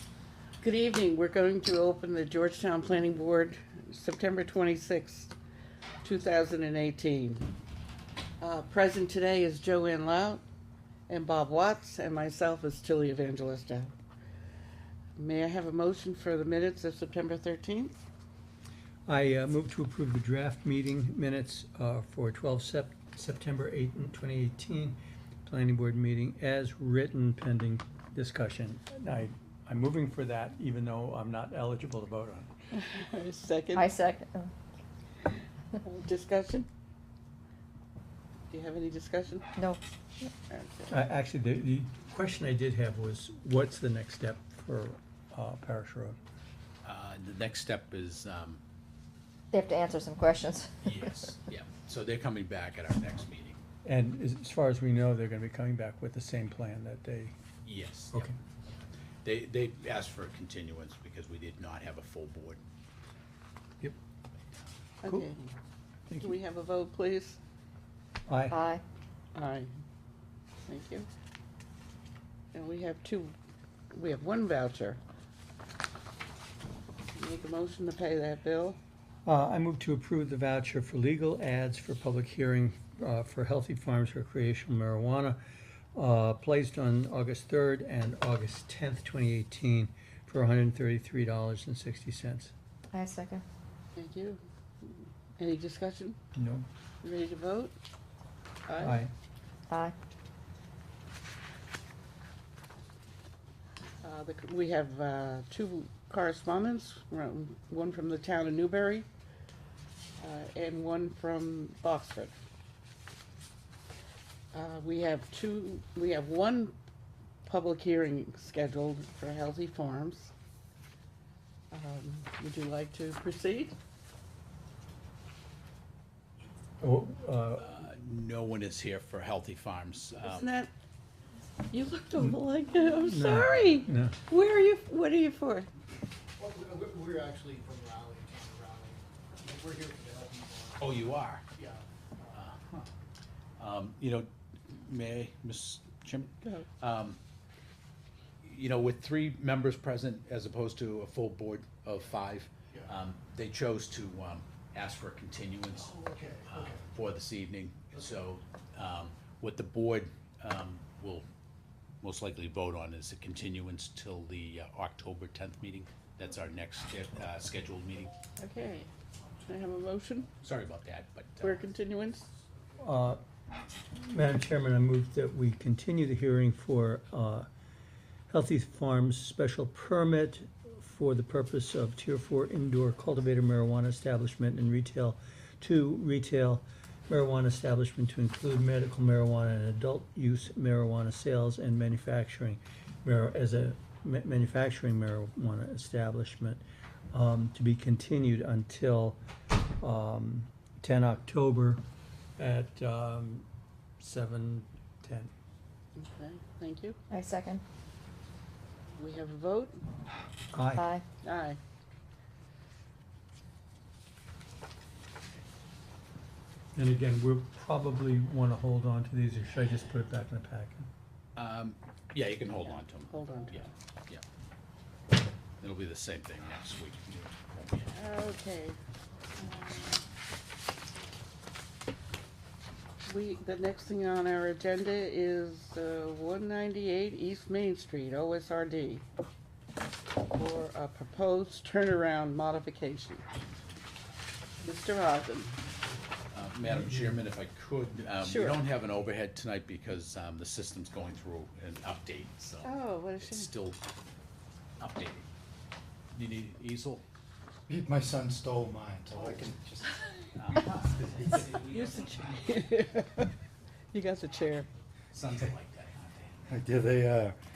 Good evening. We're going to open the Georgetown Planning Board, September twenty-sixth, two thousand and eighteen. Uh, present today is Joanne Lout and Bob Watts, and myself is Tilly Evangelista. May I have a motion for the minutes of September thirteenth? I uh, move to approve the draft meeting minutes uh, for 12 Sep- September 8, and 2018, Planning Board meeting as written pending discussion. I, I'm moving for that even though I'm not eligible to vote on it. Second? I second, Discussion? Do you have any discussion? oh, no, Okay. I- Uh, Actually, the, the question I did have was, what's the next step for uh, Parish Road? Uh, The next step is, um, they have to answer some questions. yes, yeah, so they're coming back at our next meeting, And as- as far as we know, they're going to be coming back with the same plan that they, yes. yeah. okay. They, they asked for a continuance because we did not have a full board. Yep, Cool. Okay. thank Do you. we have a vote, please? Aye. Aye, Aye. Thank you. And we have two, we have one voucher. Make a motion to pay that bill. Uh, I move to approve the voucher for legal ads for public hearing uh, for Healthy Farms recreational marijuana, uh, placed on August 3rd and August 10th, 2018, for $133.60. I second, Thank you. Any discussion? No. You Ready to vote? Aye. aye, Uh, the c- We have uh, two correspondents, one one from the town of Newbury uh, and one from Boxford. Uh, We have two, we have one public hearing scheduled for Healthy Farms. Um, Would you like to proceed? Oh, uh, Uh, No one is here for Healthy Farms. um, Isn't that, you looked over like, I'm sorry. No. Where are you, what are you for? Well, we- we- We're actually from Raleigh, town of Raleigh. We're here for the help people. Oh, you are? Yeah. Um, You know, may, I, Ms. Chairman? Go. Um, You know, with three members present as opposed to a full board of five, Yeah. um, they chose to um, ask for a continuance. Oh, okay, uh, okay. for this evening. So um, what the board um, will most likely vote on is a continuance till the uh, October 10th meeting. That's our next sche- uh, scheduled meeting. Okay, can I have a motion Sorry about that, but. uh, for a continuance? Uh, Madam Chairman, I move that we continue the hearing for uh, Healthy Farms special permit for the purpose of Tier 4 indoor cultivator marijuana establishment and retail, to retail marijuana establishment to include medical marijuana and adult use marijuana sales and manufacturing, mar- as a ma- manufacturing marijuana establishment, um, to be continued until um, 10 October at um, 7:10. Okay, thank you. I second, We have a vote? Aye. aye, Aye. And again, we'll probably want to hold on to these, or should I just put it back in the packet? um, Yeah, you can hold on to them. Hold on to Yeah, it. yeah. It'll be the same thing next week. Okay. We, the next thing on our agenda is uh, one ninety-eight East Main Street, OSRD, for a proposed turnaround modification. Mr. Rosen, Uh, Madam Chairman, if I could, um, we Sure. don't have an overhead tonight because um, the system's going through an update, so. oh, what a It's shame. still updating. You need an easel? My son stole mine, so I can just. Use the chair. You got the chair. Sons are like that, aren't Yeah, they are. they? Take